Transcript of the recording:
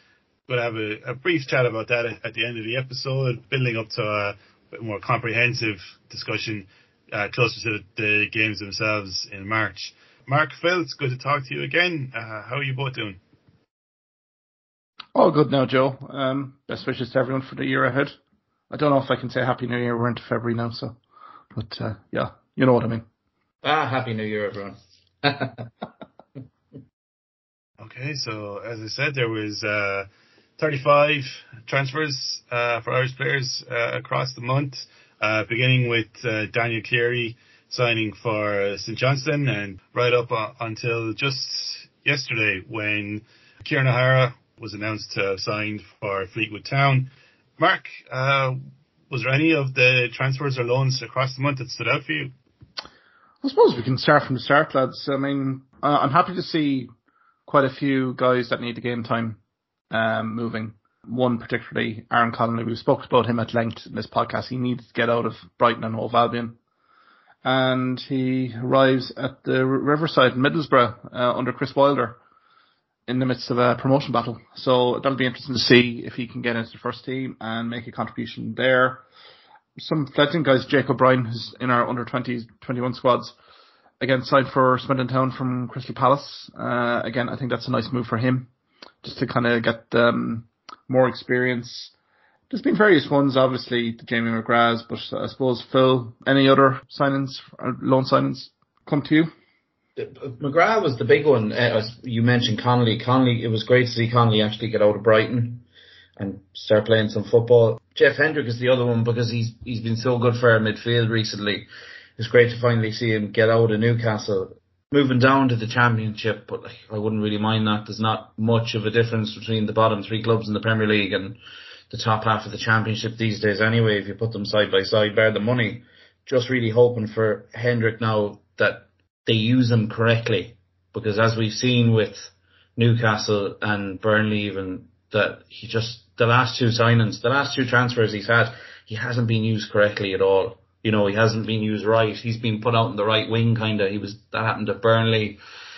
We'll have a, a brief chat about that at the end of the episode, building up to a bit more comprehensive discussion uh, closer to the, the games themselves in March. Mark it's good to talk to you again. Uh, how are you both doing? All good now, Joe. Um, best wishes to everyone for the year ahead. I don't know if I can say Happy New Year. We're into February now, so, but uh, yeah, you know what I mean. Ah, Happy New Year, everyone. okay, so as I said, there was uh, 35 transfers uh, for Irish players uh, across the month, uh, beginning with uh, Daniel Cleary signing for St Johnstone and right up uh, until just yesterday when Kieran O'Hara was announced to have signed for Fleetwood Town. Mark, uh, was there any of the transfers or loans across the month that stood out for you? I suppose we can start from the start, lads. I mean, uh, I'm happy to see quite a few guys that need the game time um, moving. One particularly, Aaron Connolly. We've spoken about him at length in this podcast. He needs to get out of Brighton and Hove Albion and he arrives at the Riverside Middlesbrough uh, under Chris Wilder in the midst of a promotion battle. So that'll be interesting to see if he can get into the first team and make a contribution there. Some fledgling guys, Jake O'Brien, who's in our under 20s, 21 squads, again signed for Swindon Town from Crystal Palace. Uh, again, I think that's a nice move for him, just to kind of get um, more experience there's been various ones, obviously, the Jamie McGraths, but I suppose Phil, any other signings, loan signings come to you? McGrath was the big one. Uh, you mentioned Connolly. Connolly, it was great to see Connolly actually get out of Brighton and start playing some football. Jeff Hendrick is the other one because he's he's been so good for our midfield recently. It's great to finally see him get out of Newcastle. Moving down to the championship, but like, I wouldn't really mind that. There's not much of a difference between the bottom three clubs in the Premier League and the top half of the championship these days anyway, if you put them side by side, bear the money. Just really hoping for Hendrick now that they use him correctly. Because as we've seen with Newcastle and Burnley even, that he just, the last two signings, the last two transfers he's had, he hasn't been used correctly at all. You know, he hasn't been used right. He's been put out in the right wing kinda. He was, that happened at Burnley.